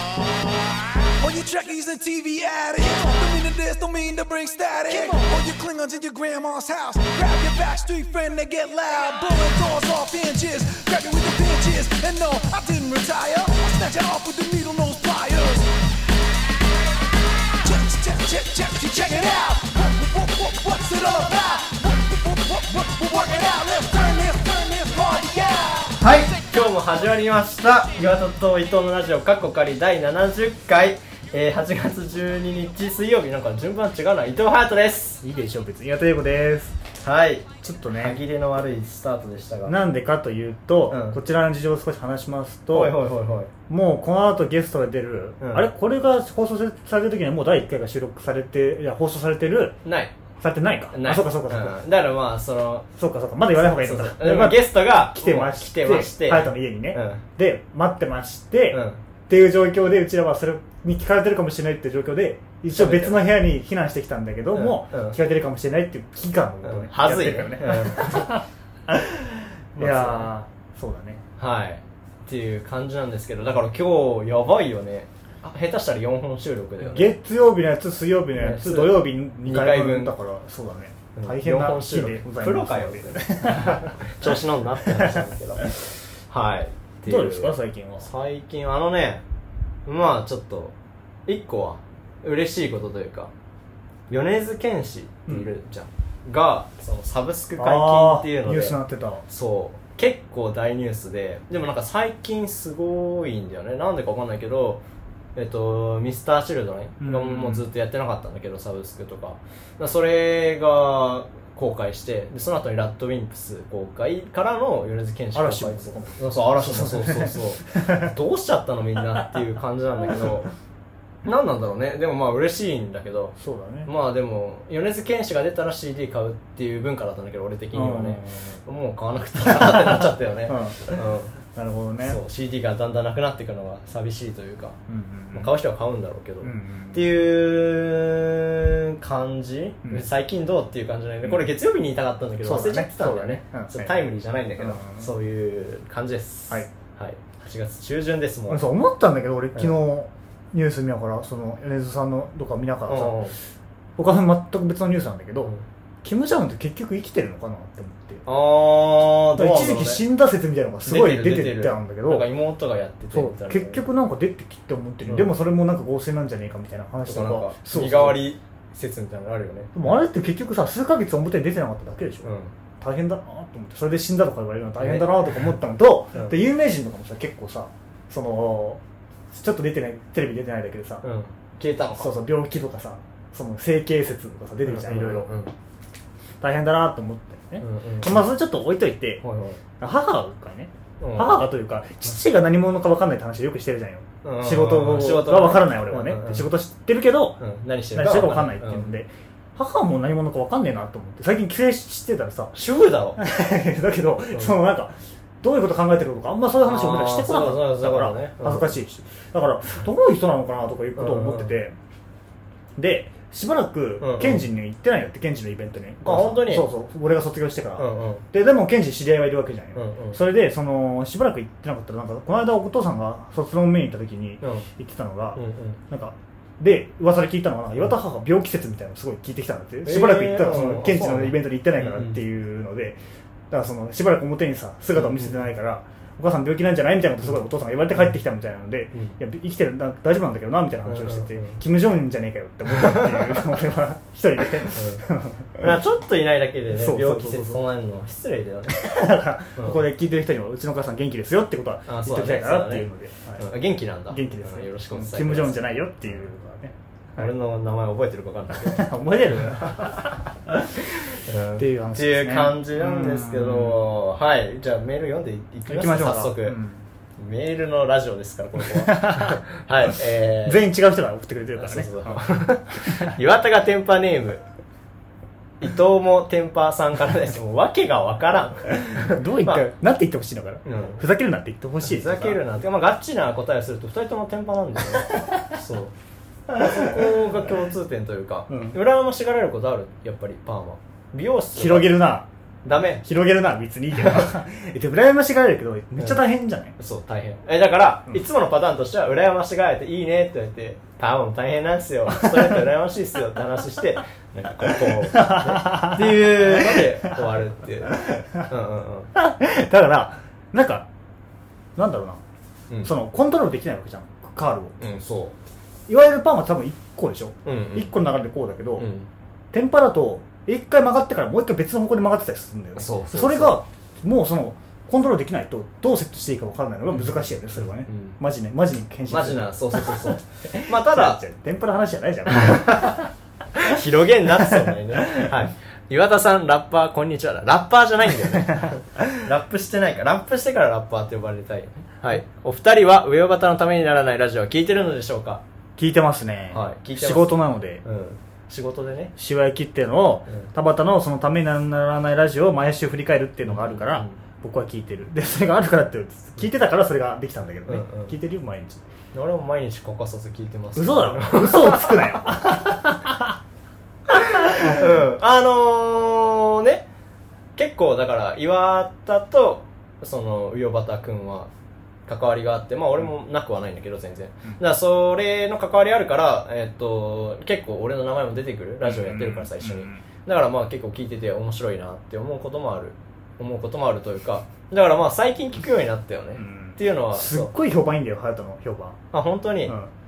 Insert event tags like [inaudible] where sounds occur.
All you trekkies and TV addicts Don't mean to this, don't mean to bring static All you Klingons in your grandma's house Grab your backstreet friend, they get loud Blowing doors off inches Grab you with the pinches And no, I didn't retire I snatch it off with the needle nose pliers Check, check, check, check, check, check it out what, what, what, What's it all about? What, what, what, what, what, work it out Let's turn this, turn this party out はい今日も始まりました岩田と伊藤のラジオカッコ仮第70回、えー、8月12日水曜日なんか順番違うな伊藤ハートですいいでしょう別に岩田優子ですはいちょっとね歯切れの悪いスタートでしたがなんでかというと、うんこちらの事情を少し話しますと、ほいほいほいほいもうこの後ゲストが出る、うんあれこれが放送される時にはもう第1回が収録されていや放送されてるないされてないかないあそうかそうかそうか、んだからまあそのそうかそうかまだ言わない方がいいのかそうそうでもゲストが来てまして来てまして隼人の家にね、うで待ってまして、うんっていう状況でうちらはそれに聞かれてるかもしれないっていう状況で一応別の部屋に避難してきたんだけども、うんうん聞かれてるかもしれないっていう危機感をね、うんはずいやってるよね、いやー、そうだねうんはいっていう感じなんですけどだから今日やばいよねあ下手したら4本収録だよね月曜日のやつ水曜日のやねつ土曜日2回二回分分だからそうだねうん大変四な本収日録でございますプロかよ [laughs] 調子乗んなって話なんですけどはいっていどうですか最近は最近あのねまあちょっと一個は嬉しいことというか米津玄師っているじゃん、がそのサブスク解禁っていうあのーニでュースになってたそう結構大ニュースででもなんか最近すごいんだよねなんでかわかんないけどえっと、ミスターシルドね、うんがもうずっとやってなかったんだけど、サブスクとか。だからそれが公開して、でその後にラッドウィンプス公開からの米津玄師公開嵐もそこもそうそう、嵐もそうそうそう。 [laughs] どうしちゃったのみんなっていう感じなんだけど、何なんだろうね。でもまあ嬉しいんだけど、そうだねまあでも、米津玄師が出たら CD 買うっていう文化だったんだけど、俺的にはね。もう買わなくてもなってなっちゃったよね。うんうなるほどん。ねそう、CD がだんだんなくなっていくのが寂しいというか、うんうんうまんあ買う人は買うんだろうけど。うんうんっていう感じ、うん最近どうっていう感じなんで、これ月曜日に言いたかったんだけど、そ忘うだねれちゃってたんだよねそうだねうんちょっとタイムリーじゃないんだけど、うんそういう感じですはい、はい、8月中旬ですもん俺さ思ったんだけど俺昨日ニュース見ながらその米津さんのとか見ながらさうん他の全く別のニュースなんだけうどんキム・ジャンって結局生きてるのかなって思ってあーどうなんだろうね一時期死んだ説みたいなのがすごい出てたんだけなんどか妹がやっててそみたいうな結局なんか出てきて思ってる、うんでもそれもなんか合成なんじゃねえかみたいな話ととかかなんかそう身代わり説みたいなのあるよねでもあれって結局さ数ヶ月表に出てなかっただけでしょ、うん大変だなと思ってそれで死んだとか言われるの大変だなとか思ったのと、ねうんで有名人とかもさ結構さそのちょっと出てないテレビ出てないだけでさ、うん消えたのかそうそう病気とかさその整形説とかさ出てるじゃん、いろいろうん大変だなと思ってねう、んうんまあそれちょっと置いといて、はいはい母がねうん母がというか父が何者か分かんないって話をよくしてるじゃんよ、うん仕事うん仕事が分からない俺はね、うんうんうん仕事知ってるけど、うん何してる何かしてるかわ分かんないっていうので、母も何者か分かんねえなと思って最近帰省してたらさ主婦だろ [laughs] だけど、うんそのなんかどういうこと考えてるのかあんまそういう話を俺らしてこなかあーっそうそたかうそうらそうだねうん恥ずかしいしだからどういう人なのかなとかいうことを思ってて、でしばらくうんうんケンジに行ってないよってケンジのイベントにあ本当にそうそう俺が卒業してから、うんうんででもケンジ知り合いはいるわけじゃんよ、うんうんそれでそのしばらく行ってなかったらなんかこの間お父さんが卒論見に行った時にうん言ってたのが、うんうんなんかで噂で聞いたのがなんか岩田母が病気説みたいなのをすごい聞いてきたんだって、しばらく行ったらえーそうんのケンジのイベントに行ってないからっていうので、だからそのしばらく表にさ姿を見せてないから、お母さん病気なんじゃないみたいなことすごいお父さんが言われて帰ってきたみたいなので、うんいや生きてるな大丈夫なんだけどなみたいな話をしてて、うんうんうんキム・ジョンウンじゃねえかよって思ったっていう俺は一人で、まあちょっといないだけでねそうそうそう病気説唱えるのは失礼だよ [laughs] ねだから、うんここで聞いてる人にもうちのお母さん元気ですよってことは言あっそうとだねきたいなっていうので、はういん元気なんだ元気ですうんよろしくお伝えくださいキム・ジョンウンじゃないよっていうのはね俺 [laughs] の名前覚えてるか分かんないけど覚えてるっっていう話っですてねいう感じなんですけどはいじゃあメール読んでいき行ますきましょかうか早速、うんメールのラジオですからここ [laughs] ははいえー、全員違う人が送ってくれてるからそうねそうそう岩田がテンパネーム伊藤もテンパさんから [laughs] ですもう訳が分からん [laughs] どう言っまあてなんて言ってほしいのかなうんふざけるなって言ってほしいふざけるなってまあガチな答えをすると2人ともテンパなんだよ [laughs] ねそうそこが共通点というか、うん羨ましがられることあるやっぱりパーマ美容室とか広げるなダメ広げるな、別にいいけど。 [laughs] え、でも羨ましがられるけど、めっちゃ大変じゃない、そう大変えだから、うんいつものパターンとしては羨ましがられていいねって言われて多分大変なんですよそれって羨ましいっすよって話 [laughs] してなんかこう、ねっていうので終わるっていううんうんうんだから、なんか、なんだろうな。うんその、コントロールできないわけじゃん。カールを。うんそいわゆるパンは多分1個でしょううんうん ?1 個の中でこうだけど、うんテンパだと、1回曲がってからもう1回別の方向に曲がってたりするんだよね。そうそうそうれが、もうその、コントロールできないと、どうセットしていいか分からないのが難しいよね、それはね。うんマジね、マジに検証マジなそうそうそう [laughs] そうまあただテンパの話じゃないじゃん。 [laughs] あ広げんなってそんなにねはい岩田さんラッパーこんにちはラッパーじゃないんだよね [laughs] ラップしてないからラップしてからラッパーって呼ばれたいよねはいお二人は上尾端のためにならないラジオは聞いてるのでしょうか聞いてますね。はい聞いてます仕事なので、うん仕事でねしわやきっていうのを、うん田畑のそのためにならないラジオを毎週振り返るっていうのがあるから、うん僕は聞いてる。で、それがあるからって、聞いてたからそれができたんだけどね。うんうん聞いてるよ、毎日。俺も毎日欠かさず聞いてます嘘だろ嘘をつくなよ。うん [laughs] あのー、ね結構だから岩田とその魚畑君は関わりがあってまあ俺もなくはないんだけど全然うんだからそれの関わりあるから、えっと結構俺の名前も出てくるラジオやってるからさ一緒にうんだからまあ結構聞いてて面白いなって思うこともある思うこともあるというかだからまあ最近聞くようになったよね、うんっていうのはすっそうごい評判いいんだよ、ハヤトの評判。あ本当に、うん